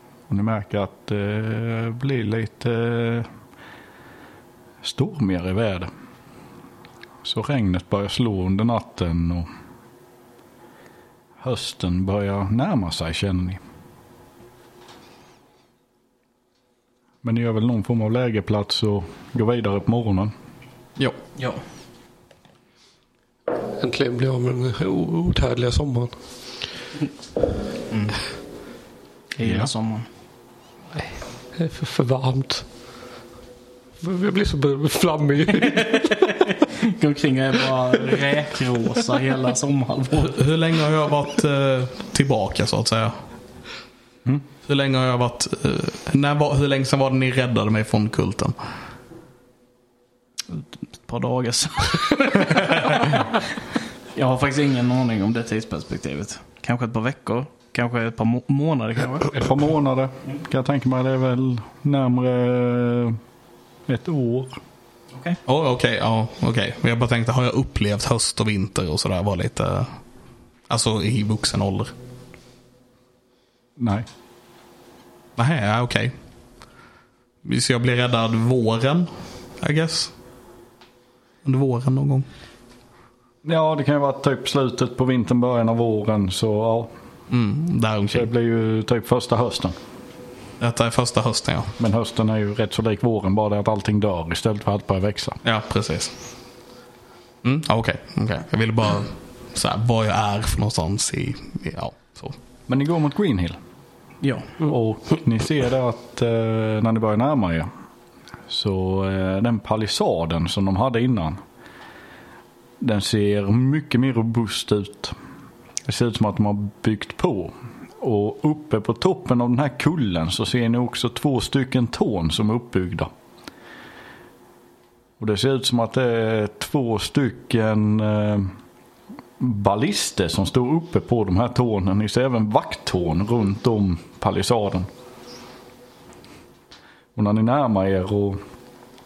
Och ni märker att det blir lite eh, stormigare väder. Så regnet börjar slå under natten och hösten börjar närma sig känner ni. Men ni gör väl någon form av lägerplats och går vidare på morgonen. Ja. Ja. Äntligen blir jag av med den o- outhärdliga sommaren. Jag gillar Ja. sommaren. Det är Eh, för, för varmt. Jag blir så be- flammig. Går omkring och är bara räkrosa hela sommarhalvåret. Hur, hur länge har jag varit eh, tillbaka så att säga? Hur länge har jag varit... Eh, när var, hur länge sedan var det ni räddade mig från kulten? Ett par dagar sedan. jag har faktiskt ingen aning om det tidsperspektivet. Kanske ett par veckor. Kanske ett par må- månader kanske. Ett par månader kan jag tänka mig. Det är väl närmare ett år. Oh, okej, ja okej. Men Jag bara tänkte, har jag upplevt höst och vinter och sådär? Var lite... Alltså i vuxen ålder. Nej. Nej, ja, okej. Så jag blir räddad våren, I guess. Under våren någon gång. Ja, det kan ju vara typ slutet på vintern, början av våren. Så ja, Mm, det däromkring. blir ju typ första hösten. Detta är första hösten ja. Men hösten är ju rätt så lik våren, bara det att allting dör istället för att allt börjar växa. Ja, precis. Mm, ja, okej. okej. Jag ville bara så här, vad jag är för någonstans i... i- Ja, så. Men ni går mot Greenhill. Ja. Och ni ser det att eh, när ni börjar närma er. Så eh, den palissaden som de hade innan. Den ser mycket mer robust ut. Det ser ut som att de har byggt på. Och uppe på toppen av den här kullen så ser ni också två stycken torn som är uppbyggda. Och det ser ut som att det är två stycken eh, ballister som står uppe på de här tornen. Ni ser även vakttorn runt om palissaden. Och när ni närmar er och